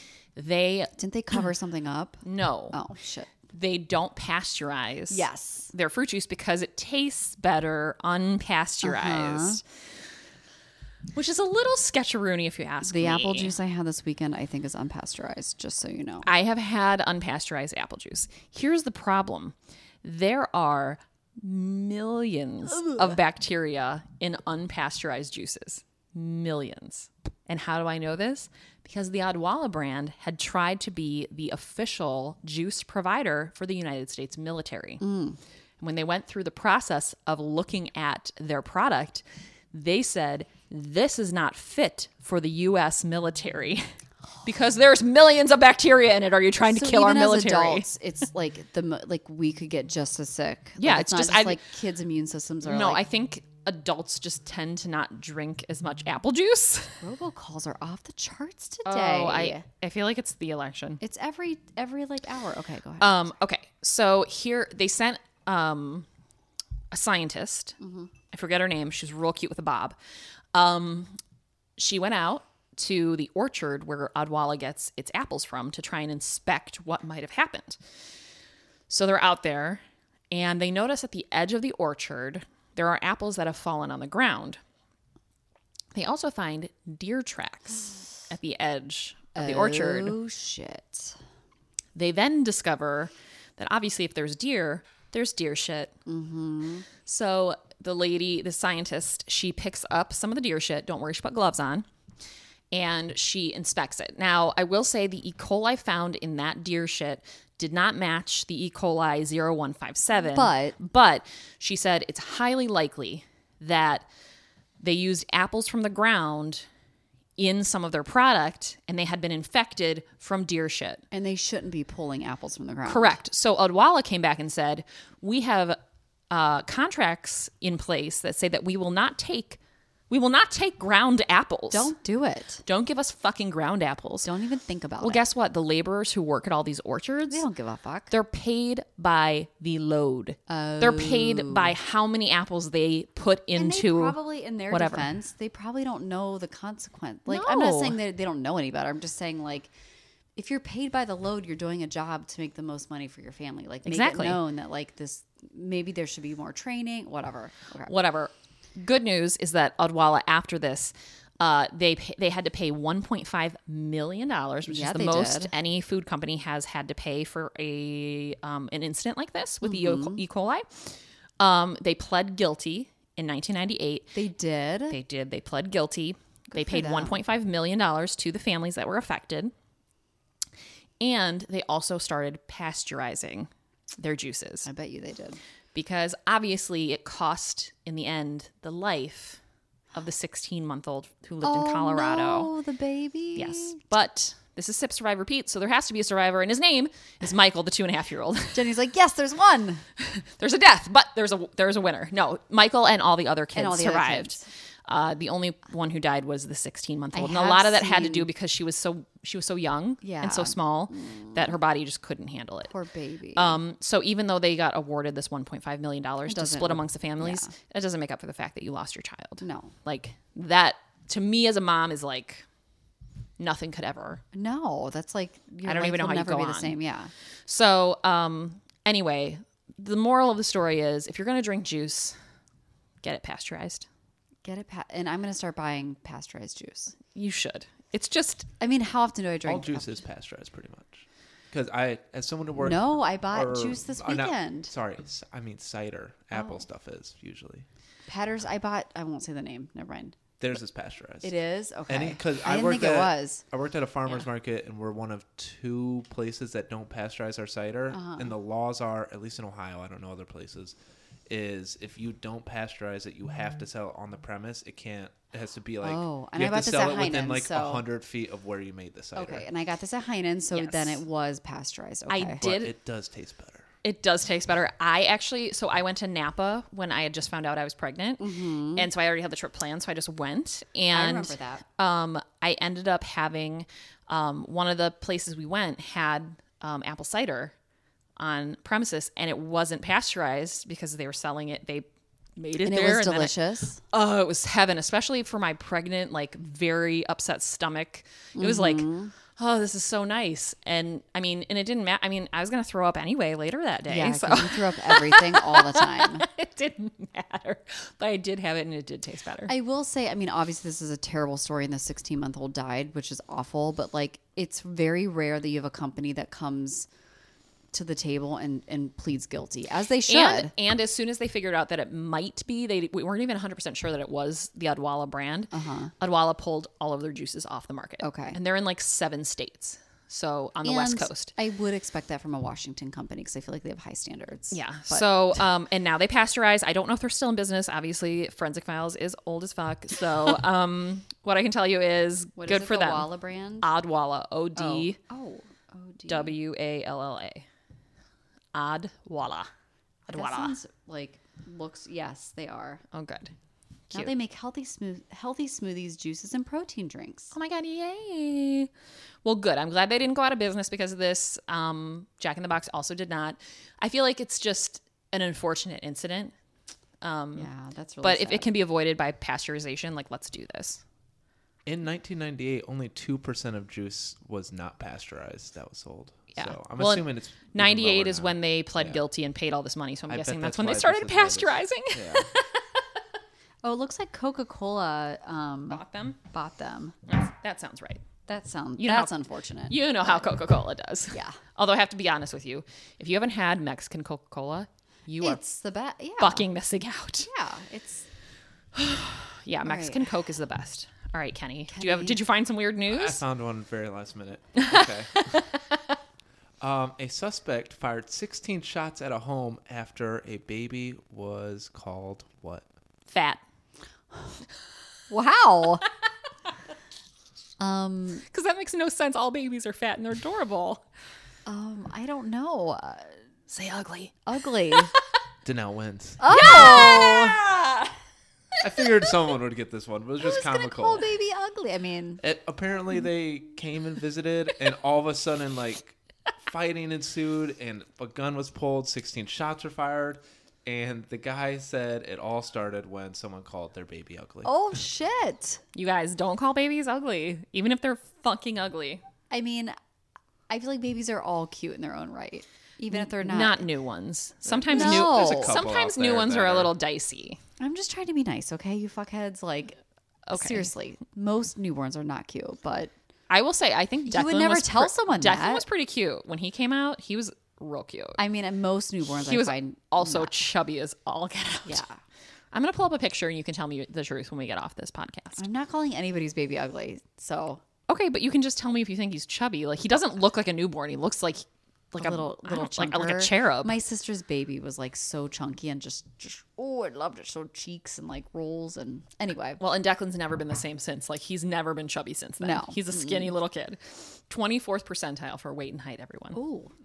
They Didn't they cover something up? no, Oh shit. they don't pasteurize. Yes. their fruit juice because it tastes better unpasteurized, which is a little sketcheroony if you ask Uh-huh. me. The apple juice I had this weekend I think is unpasteurized, just so you know. I have had unpasteurized apple juice. Here's the problem: there are millions of bacteria in unpasteurized juices. Millions. And how do I know this? Because the Odwalla brand had tried to be the official juice provider for the United States military. Mm. And when they went through the process of looking at their product, they said, This is not fit for the US military because there's millions of bacteria in it. Are you trying to kill our even as military? adults, it's like the mo- like we could get just as sick. Like, Yeah, it's, it's not just- just, I- like kids' immune systems are No, I like think adults just tend to not drink as much apple juice. robocalls are off the charts today. Oh, I, I feel like it's the election. it's every every like hour. Okay, go ahead. Um, okay, so here they sent um, a scientist. I forget her name. She's real cute with a bob. Um, she went out to the orchard where Adwala gets its apples from to try and inspect what might have happened. So they're out there, and they notice at the edge of the orchard there are apples that have fallen on the ground. They also find deer tracks at the edge of the orchard. Oh shit. They then discover that obviously, if there's deer, there's deer shit. Mm-hmm. So the lady, the scientist, she picks up some of the deer shit. Don't worry, she put gloves on. And she inspects it. Now, I will say the E. coli found in that deer shit did not match the E. coli 0157. But- but she said it's highly likely that they used apples from the ground in some of their product and they had been infected from deer shit. And they shouldn't be pulling apples from the ground. Correct. So Odwalla came back and said, "We have uh, contracts in place that say that we will not take, we will not take ground apples. Don't do it. don't give us fucking ground apples. Don't even think about well, it. guess what? The laborers who work at all these orchards, they don't give a fuck. they're paid by the load. They're paid by how many apples they put Oh. And they into. probably in their whatever. defense they probably don't know the consequence like i'm not No. saying that they don't know any better i'm just saying like if you're paid by the load you're doing a job to make the most money for your family like make Exactly. it known that like this maybe there should be more training whatever okay. whatever. Good news is that Odwalla after this, uh, they pa- they had to pay 1.5 million dollars, which Yeah, is the they most did. any food Mm-hmm. company has had to pay for a um, an incident like this with the E. coli. Um, they pled guilty in 1998. They did. They did. They pled guilty. they for paid them. 1.5 million dollars to the families that were affected, and they also started pasteurizing their juices I bet you they did. because obviously it cost in the end the life of the 16 month old who lived in Colorado. Oh, no, the baby. Yes, but this is SIP Survivor Pete, so there has to be a survivor, and his name is Michael, the two and a half year old. Jenny's like, yes, there's one. there's a death, but there's a there's a winner. No, Michael and all the other kids all the other survived. kids. Uh, the only one who died was the 16 month old, I and a have lot of that had to seen- do because she was so she was so young Yeah. and so small that her body just couldn't handle it. Poor baby. Um, so even though they got awarded this 1.5 million dollars to doesn't- split amongst the families, that doesn't make up for the fact that you lost your child. no, Like that to me as a mom is like nothing could ever no, that's like your I don't life even know will how you never go be the on. same. Yeah, So, um, anyway, the moral of the story is if you're going to drink juice, get it pasteurized. get it. Pa- and I'm gonna start buying pasteurized juice. You should. It's just, I mean, how often do I drink? All juice is pasteurized, pretty much. Because I, as someone who works, No, I bought or- juice this uh, not- weekend. Oh. sorry, c- I mean cider. Apple stuff is usually Patters. I bought. I won't say the name. Never mind. theirs is pasteurized. It is okay. Any because I I, didn't worked think at it was. I worked at a farmers market and we're one of two places that don't pasteurize our cider. Uh-huh. And the laws are, at least in Ohio, I don't know other places, is if you don't pasteurize it, you have to sell it on the premise. It can't. It has to be like Mm. Oh, and you I have bought to this sell at it within Heinen's, like so- hundred feet of where you made the cider. Okay, and I got this at Heinen, so Yes. then it was pasteurized. Okay. I But did. It, it does taste better. does taste better. I actually, so I went to Napa when I had just found out I was pregnant. And so I already had the trip planned. So I just went. And Mm-hmm. I remember that. um, I ended up having um, one of the places we went had um, apple cider on premises, and it wasn't pasteurized because they were selling it. They made it And it there, was and then it- delicious. oh, it was heaven, especially for my pregnant, like very upset stomach. It was like, Mm-hmm. oh, this is so nice. And I mean, and it didn't matter. I mean, I was gonna throw up anyway later that day, yeah, so 'cause you threw up everything all the time. it didn't matter. But I did have it, and it did taste better. I will say, I mean, obviously, this is a terrible story, and the 16 month old died, which is awful, but like, it's very rare that you have a company that comes to the table and, and pleads guilty, as they should. And, and as soon as they figured out that it might be, they we weren't even 100% sure that it was the Adwala brand. uh Adwala pulled all of their juices off the market. Uh-huh. Okay. And they're in like seven states. So on the West And Coast. I would expect that from a Washington company because I feel like they have high standards. Yeah. But So, um, and now they pasteurize. I don't know if they're still in business. Obviously, Forensic Files is old as fuck. So, um, what I can tell you is what good is it, for the them. Walla brand. Adwala. O D oh, oh, D. W A L L A. Adwala. That Adwala. sounds like looks. Yes, they are. Oh, good. Now they make healthy smooth, healthy smoothies, juices, and protein drinks. Oh my god, yay. Well, good. I'm glad they didn't go out of business because of this. Um, Jack in the Box also did not. I feel like it's just an unfortunate incident, yeah, that's really. but sad. if it can be avoided by pasteurization, like let's do this. In 1998, only two percent of juice was not pasteurized that was sold. Yeah. So I'm Well, assuming it's even 98 lower is now. when they pled guilty and paid all this money, so I'm I bet guessing that's, that's when they why started this is why this- pasteurizing. Yeah. Oh, it looks like Coca Cola um, Bought them. bought them. That's, that sounds right. That sounds know that's how- unfortunate. You know how Coca Cola does. Yeah. Although I have to be honest with you, if you haven't had Mexican Coca Cola, you are it's the best. Yeah, fucking missing out. Yeah, it's. Yeah, Mexican Coke is the best. All right, Kenny. Do you have? Did you find some weird news? I found one very last minute. Okay. um, a suspect fired 16 shots at a home after a baby was called what? Fat. Wow. um, Because that makes no sense. All babies are fat and they're adorable. um, I don't know. Uh, Say ugly. ugly. Danelle wins. Oh, I figured someone would get this one. It was just who's gonna comical. call baby ugly? I mean, It, apparently, they came and visited, and all of a sudden, like, fighting ensued, and a gun was pulled, 16 shots were fired, and the guy said it all started when someone called their baby ugly. oh shit. You guys don't call babies ugly, even if they're fucking ugly. I mean, I feel like babies are all cute in their own right, even if they're not. Not new ones. Sometimes No. There's a new. couple Sometimes out new there ones that are a are- little dicey. I'm just trying to be nice, okay? You fuckheads, like. Okay. Seriously, most newborns are not cute, but I will say, I think Declan would never was tell pre- someone Declan that. was pretty cute when he came out. He was real cute. I mean, at most newborns, he I was find also chubby as all get out. yeah. I'm gonna pull up a picture and you can tell me the truth when we get off this podcast. I'm not calling anybody's baby ugly, so Okay, but you can just tell me if you think he's chubby. Like he doesn't look like a newborn. He looks like like a little I little don't- like, like a chunker. cherub. My sister's baby was like so chunky and just just oh, I loved it. So cheeks and like rolls and anyway. well, and Declan's never been the same since. Like he's never been chubby since then. No. he's a skinny little kid. Twenty fourth percentile for weight and height. Everyone. Ooh,